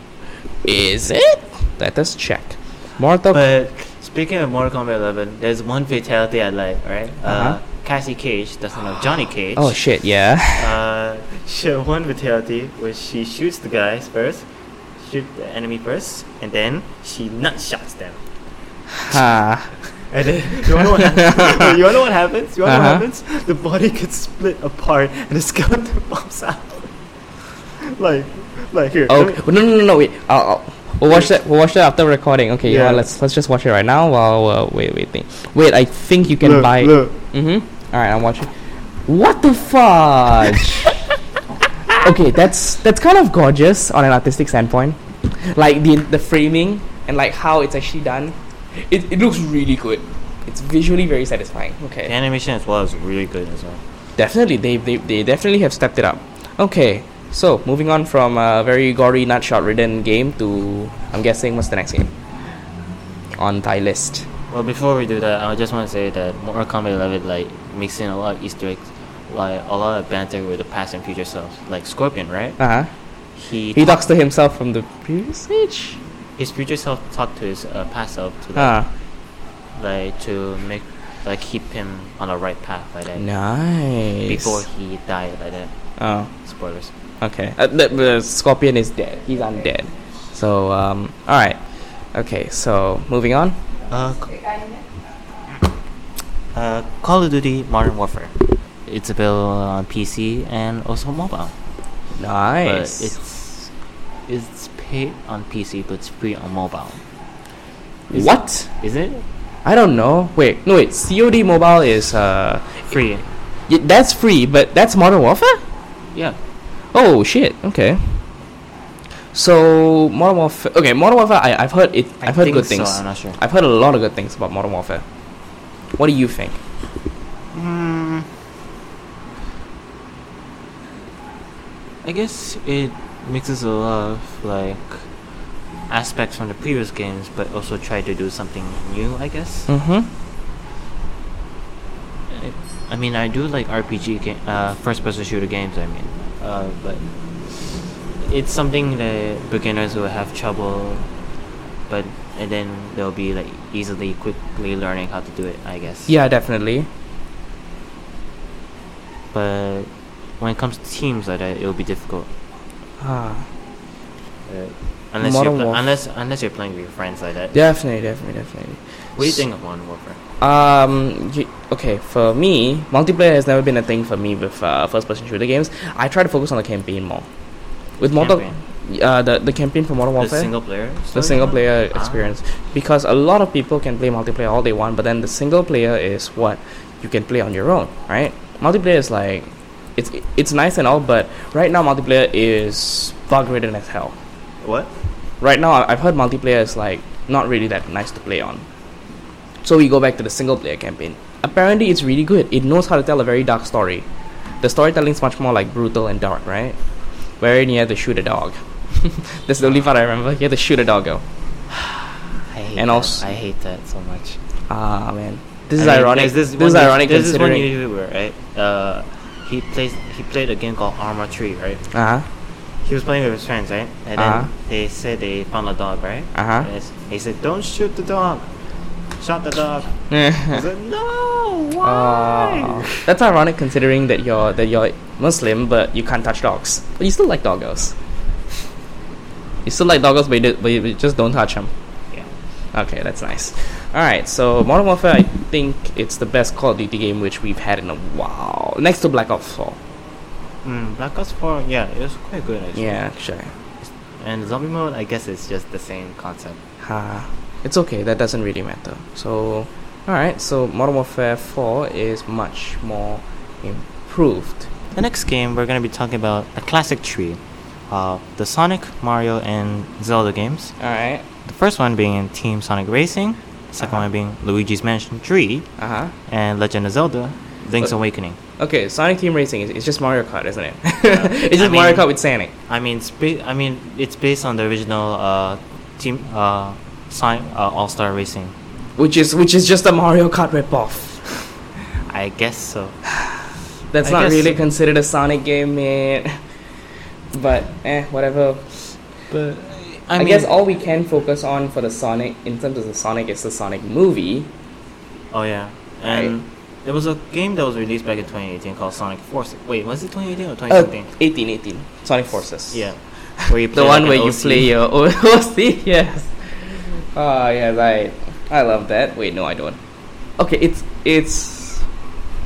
Is it? Let us check. Mortal. But speaking of Mortal Kombat 11, there's one fatality I like, right? uh Uh-huh. Cassie Cage, that's the name of Johnny Cage. oh shit! Yeah. uh, show one fatality where she shoots the guys first, shoot the enemy first, and then she nut shots them. Ha. And then you wanna what happens? you wanna what happens? You wanna Uh-huh. what happens? The body gets split apart and the skeleton pops out. like, like here. Oh let me- no no no no wait. I'll, I'll, we'll watch that. We'll watch that after recording. Okay. Yeah. Yeah. let's let's just watch it right now. While uh, wait wait think. Wait, I think you can look, buy. Look. Mhm. All right, I'm watching. What the fudge? okay, that's that's kind of gorgeous on an artistic standpoint. Like the the framing and like how it's actually done, it, it looks really good. It's visually very satisfying. The Okay, animation as well is really good as well. definitely they they, they definitely have stepped it up. Okay, so moving on from a very gory nutshot ridden game to I'm guessing what's the next game on Thai list. Well, before we do that, I just want to say that Mortal Kombat 11 like mixing a lot of Easter eggs, like a lot of banter with the past and future selves. Like Scorpion, right? Uh huh. He, He talk- talks to himself from the previous stage. his future self talked to his uh, past self to like, Huh. like to make like keep him on the right path like that Nice. before he died like that. Oh, Spoilers. okay. Uh, the, the scorpion is dead. He's undead. So, um, all right. Okay, so moving on. Uh, c- uh, Call of Duty Modern Warfare. It's available on PC and also mobile. But Nice. it's it's paid on PC, but it's free on mobile. Is what? Is it I don't know. Wait, no, wait. COD Mobile is uh, free? y- that's free, but that's Modern Warfare. Yeah. Oh shit. Okay. So Modern Warfare. Okay, Modern Warfare. I, I've heard it. I've heard think good so, things. I'm not sure. I've heard a lot of good things about Modern Warfare. What do you think? Mm, I guess it mixes a lot of like aspects from the previous games, but also try to do something new. I guess. Mm-hmm. I, I mean, I do like RPG, ga- uh, first-person shooter games. I mean, uh, but it's something that beginners will have trouble, but and then they'll be like easily, quickly learning how to do it. I guess. Yeah, definitely. But when it comes to teams like that, it'll be difficult. uh, Ah, Unless Modern you're pla- Warfare. unless unless you're playing with your friends like that. definitely, definitely, definitely. What do you think of Modern Warfare? Um, y- okay, for me, multiplayer has never been a thing for me with uh, first-person shooter games. I try to focus on the campaign more. With Mortal, Campaign. uh, the the campaign for Modern the Warfare, single player. the story single mode? player Ah. experience because a lot of people can play multiplayer all they want but then the single player is what you can play on your own right multiplayer is like it's it's nice and all but right now multiplayer is bug ridden as hell What? right now I- i've heard multiplayer is like not really that nice to play on so we go back to the single player campaign apparently it's really good it knows how to tell a very dark story the storytelling is much more like brutal and dark right wherein you have to shoot a dog that's the only part i remember you have to shoot a doggo I hate And that. also- I hate that so much. Ah man, this I is mean, ironic. there's This, one is you- ironic There's this one considering. YouTuber, right? Uh, he plays. He played a game called Armor Tree, right? Uh huh. He was playing with his friends, right? And Uh-huh. then they said they found a dog, right? Uh And it's- He said, "Don't shoot the dog. Shot the dog." I huh. said, "No, why?" that's ironic considering that you're that you're Muslim, but you can't touch dogs. But you still like doggos. You still like doggos, but you, do- but you- but you just don't touch them. Yeah. Okay, that's nice. All right, so Modern Warfare, I think it's the best Call of Duty game which we've had in a while, next to Black Ops Four. Mm, Black Ops 4, yeah, it was quite good actually. Yeah, sure. And zombie mode, I guess it's just the same concept. Ha. It's okay, that doesn't really matter. So, alright, so Modern Warfare 4 is much more improved. The next game we're gonna be talking about a classic tree, uh, the Sonic, Mario, and Zelda games. Alright, The first one being in Team Sonic Racing, 2nd Uh-huh. one being Luigi's Mansion 3, uh huh. and Legend of Zelda: Link's Uh, Awakening. Okay, Sonic Team Racing is it's just Mario Kart, isn't it? I it's just Mario mean- Kart with Sonic. I mean, it's ba- I mean, it's based on the original uh, Team uh, Sonic uh, All Star Racing. Which is which is just a Mario Kart ripoff. I guess so. That's I not guess- really considered a Sonic game, man. But eh, whatever. But I, guess all we can focus on for the Sonic in terms of the Sonic is the Sonic movie. Oh yeah, and there was a game that was released back in 2018 called Sonic Force. Wait, was it 2018 or Uh, 2017? 18, 18. Sonic Forces. yeah, where you The like, one an where you OC. play your own OC, yes. Oh yes, I I love that. Wait, no, I don't. Okay, it's it's